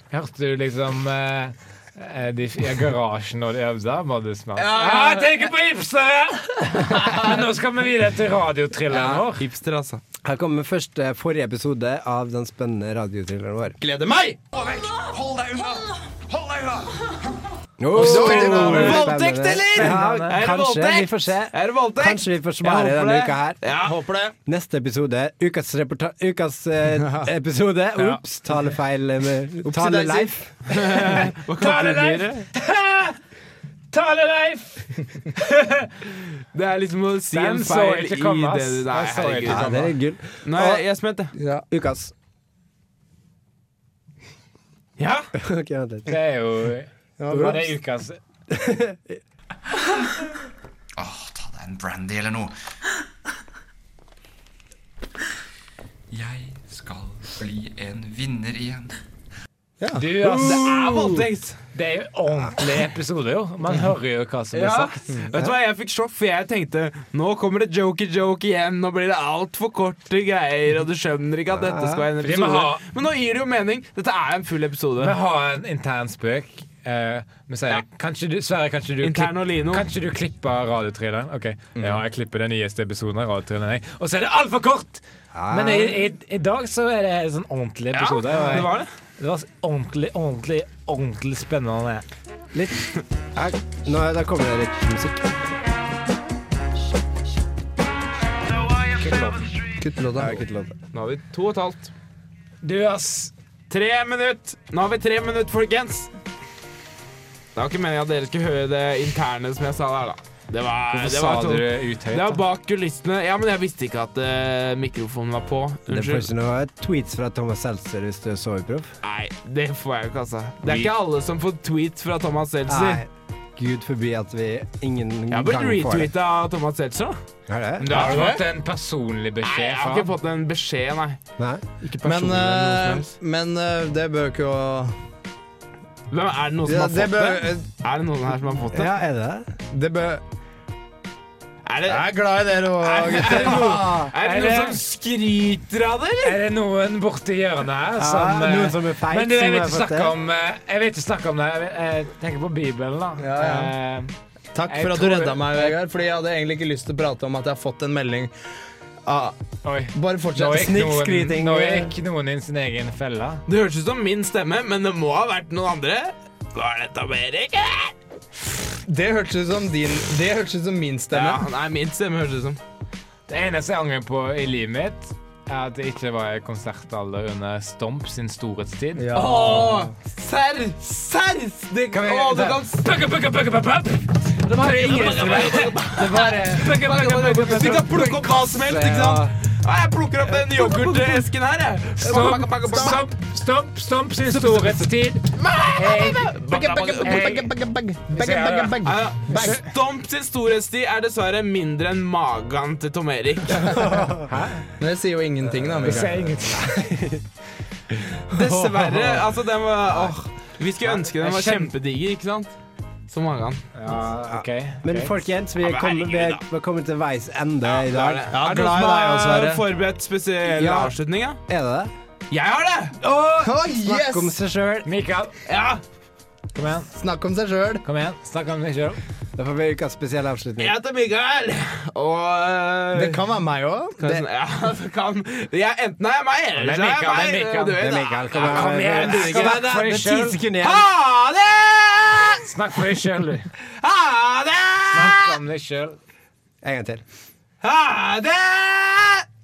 Hørte du liksom eh, eh, de, ja, garasjen når de øvde? Modus Mouse. Ja, ja, Ja, ja. jeg tenker Ah, på hipstere! Men nå skal vi videre til radiotrilleren vår. Hipster, altså. Her kommer først eh, forrige episode av den spennende radiotrilleren vår. Gleder meg! Oh, Voldtekt, eller? Er Ja, det kanskje. voldtekt? Vi får se. Er det voldtekt? Kanskje vi får Jeg svare håper denne det. uka her. Ja, håper det. Neste episode, ukas, reporta ukas eh, episode Ops, talefeil eh, med- Taleleif. Hva kalte du Tale-Leif! dyret? Tale-Leif! Det er liksom å si Den en så feil ikke i det du komme, Nei, ass. Den så ikke Ja, herregud. det er gull. Nei, jeg er spent, jeg. Ukas. Ja? Ok, vent litt. Det er jo bra. Det er ukas Oh, ta deg en brandy eller noe. Jeg skal bli en vinner igjen. Du, altså. Det er voldtekt. Det er jo ordentlig episode, jo. Man hører jo hva som blir Ja. sagt. Vet du hva, jeg fikk sjokk, for jeg tenkte nå kommer det jokey-joke igjen. Nå blir det altfor korte greier, og du skjønner ikke at dette skal være en Fordi vi episode. har- Men nå gir det jo mening. Dette er en full Vi episode. har en intern spøk. Eh, vi sier kanskje du, Sverre, kanskje du, klipp, Intern og Lino. kanskje du klipper radiotrilleren? Ok, Mm. Ja, jeg klipper den nyeste episoden av radiotrilleren. jeg. Og så er det altfor kort! Men i, i, i dag så er det en sånn ordentlig Ah. Ja, episode. og jeg- det var det. det var ordentlig, ordentlig, ordentlig spennende. Litt Nei, Nå, Der kommer det litt musikk. Kutt låta. Ja, kutt låta. Nå har vi to og et halvt. Du, ass. Tre minutt! Nå har vi tre minutt, folkens. Det var ikke meningen at dere skulle høre det interne som jeg sa der, da. Det var, Hvorfor det var sa sånn- du det ut Det var høyt? da? bak kulissene. Ja, men jeg visste ikke at eh, mikrofonen var på. Det får Unnskyld. ikke noe tweets fra Thomas Seltzer hvis du er soveproff. Nei, det får jeg jo ikke, altså. Det er ikke alle som får tweet fra Thomas Seltzer. gud forby at vi ingen Jeg har gang blitt får det. retweeta av Thomas Seltzer. da. Er Men det? du har Er ikke det fått en personlig Nei, beskjed jeg har fra ikke fått en beskjed, nei. Nei? Ikke Men, personlig. eller eh, noe som helst. men eh, det bør ikke å Hvem er det noen som Ja, har det fått bør, eh, det? Er det noen her som har fått det? Ja, er det det? det bør Er det, Jeg er glad i dere òg, gutter. er det er det- noen som skryter av det, eller? Ah, Er det noen borti hjørnet her som Ja, eh, noen som er feit Men du, jeg som vil har ikke fått snakke det? om eh, Jeg vil ikke snakke om det. Jeg, vil- jeg tenker på Bibelen, da. Ja, ja. Eh, Takk Jeg for at du tror- redda meg, Vegard, fordi jeg hadde egentlig ikke lyst til å prate om at jeg har fått en melding. Ah, Oi. bare Nå fortsett. gikk, noen, Snikskryting. eh. nå gikk noen inn sin egen felle. Det høres ut som min stemme, men det må ha vært noen andre. Hva er dette med Erik? Det hørtes ut som din Det hørtes ut som min Ja, stemme. nei, min stemme høres ut som. Det eneste jeg angrer på i livet mitt, er at det ikke var i konsertalder under Stomp sin storhetstid. Ja. Åh, serr, serr! Det Kan kan vi- Åh, du der. kan Pukka, pukka, pukka, pukka, pukka. Det var det ingen som Det var eh, det. Pukka, pukka, pukka, pukka, Du pukka. kan plukke opp hva som helst, ikke sant? Ah, Nei, jeg plukker opp den yoghurtesken her, jeg. Stomp, stomp, stomp, stomp sin storhetstid. Jeg- jeg- Ja, ja. Stomp sin storhetstid er dessverre mindre enn magen til Tom Erik. Men det sier jo ingenting, da. Jeg ser Mikael. ingenting. Dessverre. Altså, den var åh. Vi skulle ønske den var Jeg kjenner- kjempediger, ikke sant? Som magen. Ja, OK. Men folkens, vi Ja, er men kommet, vi herregud, er- vi er kommet til veis ende i Er dag. det Ja, er det noen glad i som deg også, har Sverre. forberedt spesiell Ja. avslutning, ja? Er det det? Jeg har det! Snakk om seg sjøl. Mikael, Ja. kom igjen. Snakk om seg sjøl. Kom igjen. Snakk om deg sjøl. Da får vi ukas spesielle avslutning. Jeg heter Mikael, og øh, Det kan være meg òg. Kan jeg sånn- Ja, det kan jeg, Enten er jeg meg, Det eller er så er Mikael, det er jeg meg. Mikael, Du det vet Det er da. Mikael. Kom Kom igjen. igjen, du. Kom igjen, Snakk det for er deg det er ti sjøl. sekunder igjen. Ha det! Snakk for deg sjøl, du. Ha det! Snakk om deg sjøl. En gang til. Ha det!